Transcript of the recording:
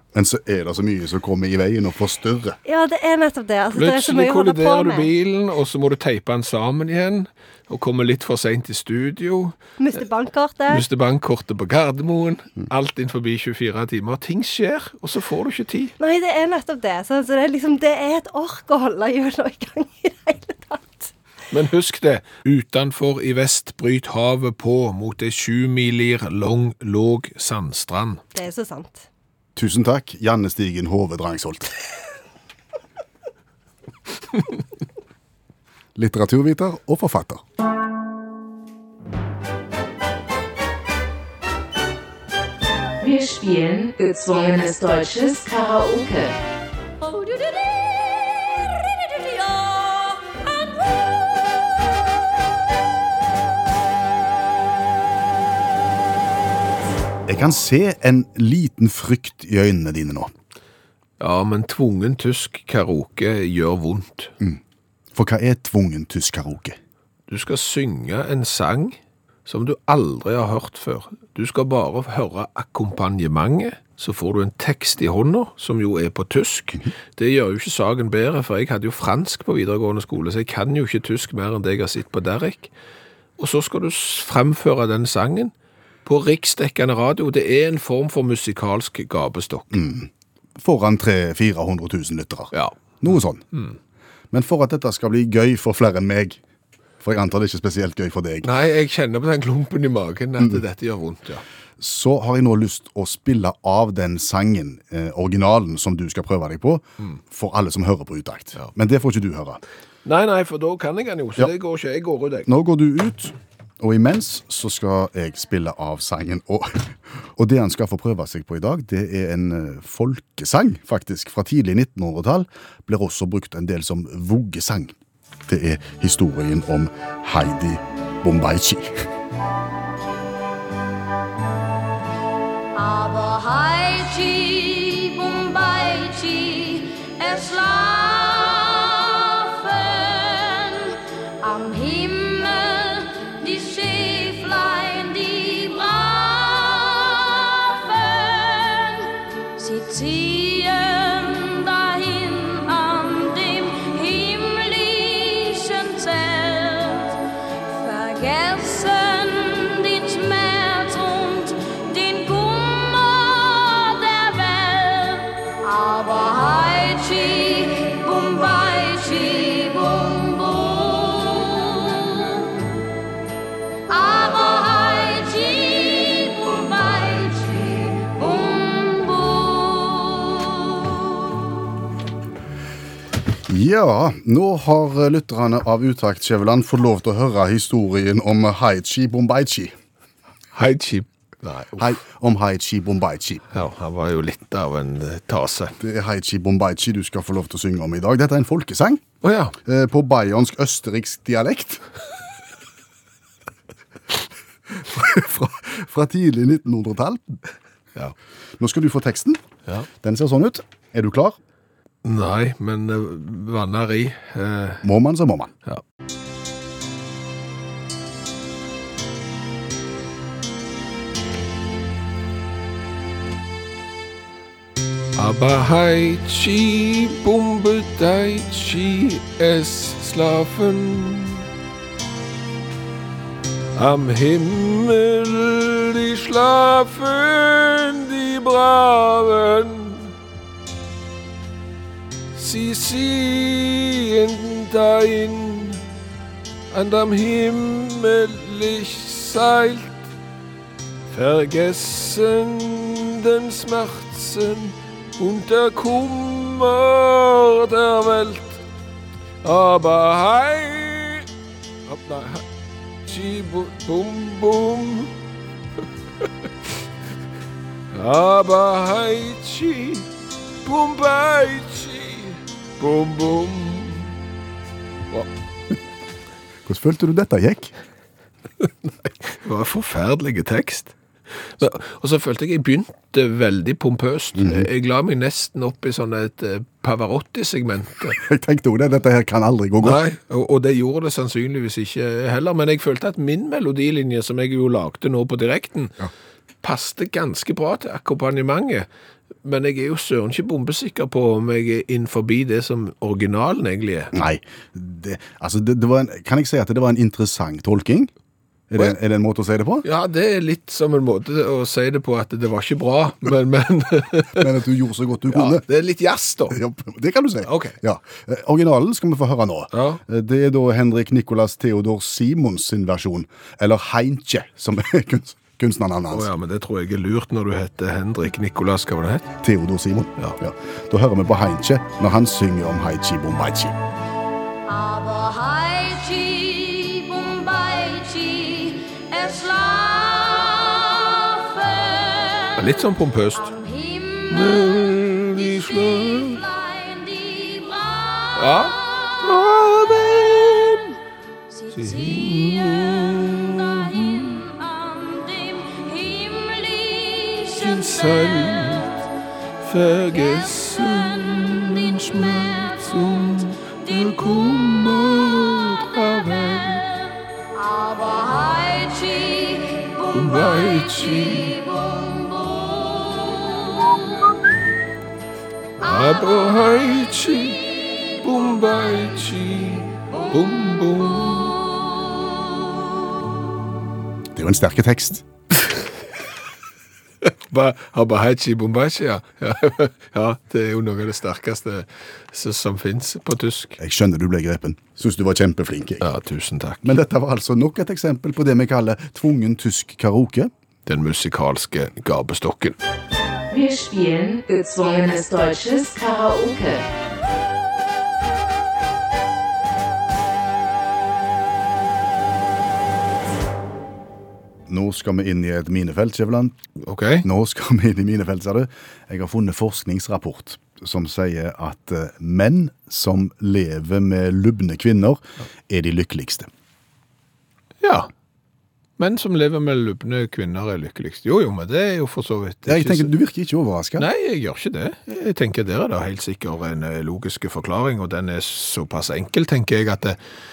Men så er det så mye som kommer i veien og forstyrrer. Ja, det er nettopp det. Altså, det er så Plutselig mye å holde på kolliderer du med. bilen, og så må du teipe den sammen igjen. Og kommer litt for seint i studio. Mister bankkortet. Mister bankkortet på Gardermoen. Alt innenfor 24 timer. Ting skjer, og så får du ikke tid. Nei, det er nettopp det. Så, så det, er liksom, det er et ork å holde hjulene i gang i det hele tatt. Men husk det, utenfor i vest bryt havet på mot ei sjumilir lang, låg sandstrand. Det er så sant. Tusen takk, Janne Stigen Hove Drangsholt. Litteraturviter og forfatter. Wir spielen gezwungenes deutsches Karaoke. Ja, Jeg kan se en liten frykt i øynene dine nå. Ja, men tvungen tysk karaoke gjør vondt. For hva er tvungen tysk karaoke? Du skal synge en sang som du aldri har hørt før. Du skal bare høre akkompagnementet, så får du en tekst i hånda, som jo er på tysk. Det gjør jo ikke saken bedre, for jeg hadde jo fransk på videregående skole, så jeg kan jo ikke tysk mer enn det jeg har sett på Derrick. Og så skal du s- fremføre den sangen på riksdekkende radio. Det er en form for musikalsk gapestokk. Foran 300 400 000 lyttere. Ja. Noe sånn. Men for at dette skal bli gøy for flere enn meg, for jeg antar det ikke er spesielt gøy for deg, Nei, jeg kjenner på den klumpen i magen at dette gjør vondt, ja. så har jeg nå lyst å spille av den sangen, eh, originalen, som du skal prøve deg på, for alle som hører på utakt. Men det får ikke du høre. Nei, nei, for da kan jeg den jo, Ja. så det går ikke. Jeg går ut, jeg. Nå går du ut, og imens så skal jeg spille av sangen. Og, og det han skal få prøve seg på i dag, det er en eh, folkesang, faktisk, fra tidlig 1900-tall. Blir også brukt en del som voggesang. Det er historien om Heidi Bombaichi. Aber Haiti, Bombaiti, erschlafen am Himmel die Schäflein, die braven. Sie ziehen dahin an dem himmlischen Zelt vergessen den Schmerz und den Kummer der Welt. Aber Haichi, Bumbaichi, Bum Bum. Aber Haichi, Bumbaichi, Bum Bum. Ja, nå har eh, lytterne av Utakt Skjæveland fått lov til å høre historien om Haichi Bombaichi. Hei, Chip. Nei, uff. Hei, om Haichi Bombaichi. Ja, han var jo litt av en eh, tase. Det er Haichi Bombaichi du skal få lov til å synge om i dag. Dette er en folkesang. Å ja. eh, på bayernsk-østerriksk dialekt. fra, fra tidlig 1900-tall. ja. Nå skal du få teksten. Ja. Den ser sånn ut. Er du klar? Nei, men eh, vanner i. Eh, Må man, så må man. ja. Aber Haichi, Bombe Daichi, es schlafen. Am Himmel, die schlafen, die Braven. Sie sehen dahin, an dem himmlisch Seilt, vergessen den Schmerzen und der Kummer der Welt. Aber hei, hopp, nei, hei, tschi, bu- bum bum. Aber hei, tschi, bum bei, tschi, bum bum. Hvordan følte du dette gikk? Det var forferdelige tekst. Men, og så følte jeg jeg begynte veldig pompøst. Jeg la meg nesten opp i sånn et eh, Pavarotti-segment. Jeg tenkte også det. Dette her kan aldri gå godt. Nei, og, og det gjorde det sannsynligvis ikke heller, men jeg følte at min melodilinje, som jeg jo lagde nå på direkten, passte ganske bra til akkompagnementet. Men jeg er jo søren ikke bombesikker på om jeg er inn forbi det som originalen egentlig er. Nei. Det, altså, det, det var en, kan jeg si at det var en interessant tolking? Er det, er det en måte å si det på? Ja, det er litt som en måte å si det på at det var ikke bra, men, men Men at du gjorde så godt du ja, kunne? det er litt jazz da. Ja, det kan du si. Ok. Ja. Eh, Originalen skal vi få høre nå. Ja. Eh, Det er da Henrik Nicolas Theodor Simons sin versjon, eller Heintje, som er kunst, kunstnernavnet Å hans. ja, men det tror jeg er lurt når du heter Henrik Nikolas, hva var det het? Theodor Simon. Ja. Da hører vi på Heintje når han synger om Haichi Bombaichi. Aber Haiti, Bombaiti, erschlafen. Litt sånn pompøst. Am Himmel die Schäflein, die brav, Ja. Braven! sie ziehen dahin an dem himmlischen vergessen den Schmerz und den Kummer der Welt. Aber Heitschi, bum, Weichi, bum, aber Heichi, Bumbaichi, Bum Bum. Det er jo en sterke tekst. Ba- Aber Heichi, Bumbaichi, ja. ja. Ja, det er jo noe av det sterkeste s- som fins på tysk. Jeg skjønner du ble grepen. Syns du var kjempeflink. jeg. Ja, tusen takk. Men dette var altså nok et eksempel på det vi kaller tvungen tysk karaoke. Den musikalske gabestokken. Wir spielen gezwungenes deutsches Karaoke. Nå skal vi inn i et minefelt, Skjæveland. OK? Nå skal vi inn i minefelt, sa du. Jeg har funnet forskningsrapport som sier at eh, menn som lever med lubne kvinner, er de lykkeligste. Ja. Menn som lever med lubne kvinner, er lykkeligst. Jo, jo, men det er jo for så vidt Jeg ikke så- tenker, Du virker ikke overraska. Nei, jeg gjør ikke det. Jeg tenker Der er det helt sikkert en eh, logisk forklaring, og den er såpass enkel, tenker jeg, at, det-